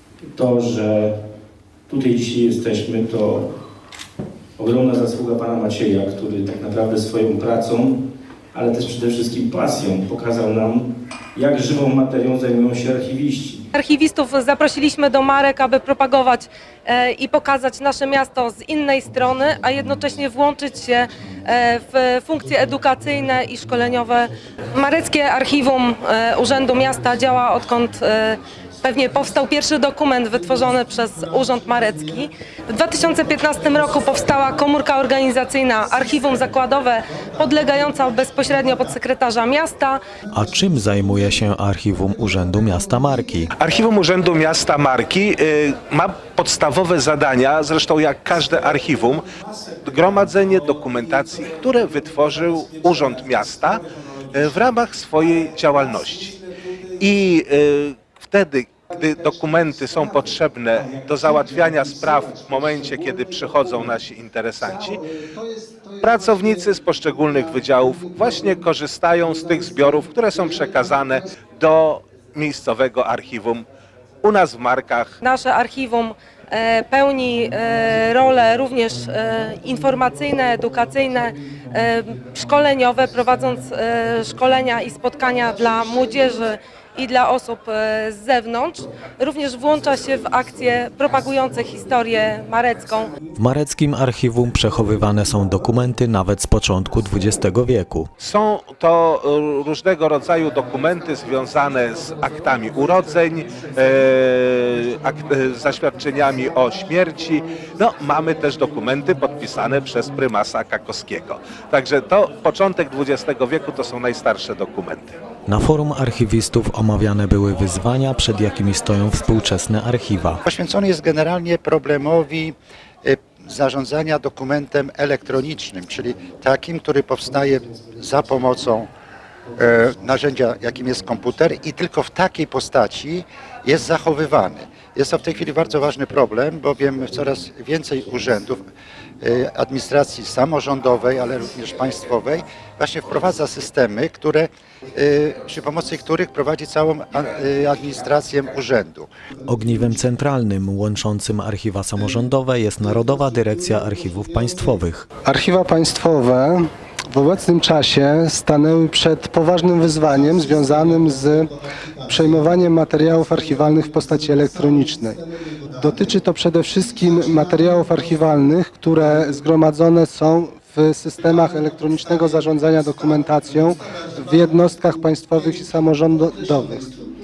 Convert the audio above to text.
To, że tutaj dzisiaj jesteśmy, to ogromna zasługa Pana Macieja, który tak naprawdę swoją pracą, ale też przede wszystkim pasją pokazał nam, jak żywą materią zajmują się archiwiści. Archiwistów zaprosiliśmy do Marek, aby propagować e, i pokazać nasze miasto z innej strony, a jednocześnie włączyć się w funkcje edukacyjne i szkoleniowe. Mareckie Archiwum e, Urzędu Miasta działa odkąd e, pewnie powstał pierwszy dokument wytworzony przez Urząd Marecki. W 2015 roku powstała komórka organizacyjna Archiwum Zakładowe podlegająca bezpośrednio pod sekretarza miasta. A czym zajmuje się archiwum Urzędu Miasta Marki? Archiwum Urzędu Miasta Marki y, ma podstawowe zadania, zresztą jak każde archiwum, gromadzenie dokumentacji, które wytworzył Urząd Miasta y, w ramach swojej działalności. I y, wtedy, gdy dokumenty są potrzebne do załatwiania spraw w momencie, kiedy przychodzą nasi interesanci, pracownicy z poszczególnych wydziałów właśnie korzystają z tych zbiorów, które są przekazane do miejscowego archiwum u nas w Markach. Nasze archiwum e, pełni e, role również e, informacyjne, edukacyjne, e, szkoleniowe, prowadząc e, szkolenia i spotkania dla młodzieży i dla osób e, z zewnątrz. Również włącza się w akcje propagujące historię marecką. W Mareckim Archiwum przechowywane są dokumenty nawet z początku XX wieku. Są to e, różnego rodzaju dokumenty związane z aktami urodzeń, e, e, zaświadczeniami o śmierci. No, mamy też dokumenty podpisane przez prymasa Kakowskiego. Także to początek XX wieku to są najstarsze dokumenty. Na forum archiwistów omawiane były wyzwania, przed jakimi stoją współczesne archiwa. Poświęcony jest generalnie problemowi y, zarządzania dokumentem elektronicznym, czyli takim, który powstaje za pomocą narzędzia, jakim jest komputer i tylko w takiej postaci jest zachowywany. Jest to w tej chwili bardzo ważny problem, bowiem coraz więcej urzędów e, administracji samorządowej, ale również państwowej właśnie wprowadza systemy, które, e, przy pomocy których prowadzi całą e, administrację urzędu. Ogniwem centralnym łączącym archiwa samorządowe jest Narodowa Dyrekcja Archiwów Państwowych. Archiwa państwowe w obecnym czasie stanęły przed poważnym wyzwaniem związanym z przejmowaniem materiałów archiwalnych w postaci elektronicznej. Dotyczy to przede wszystkim materiałów archiwalnych, które zgromadzone są w systemach elektronicznego zarządzania dokumentacją w jednostkach państwowych i samorządowych.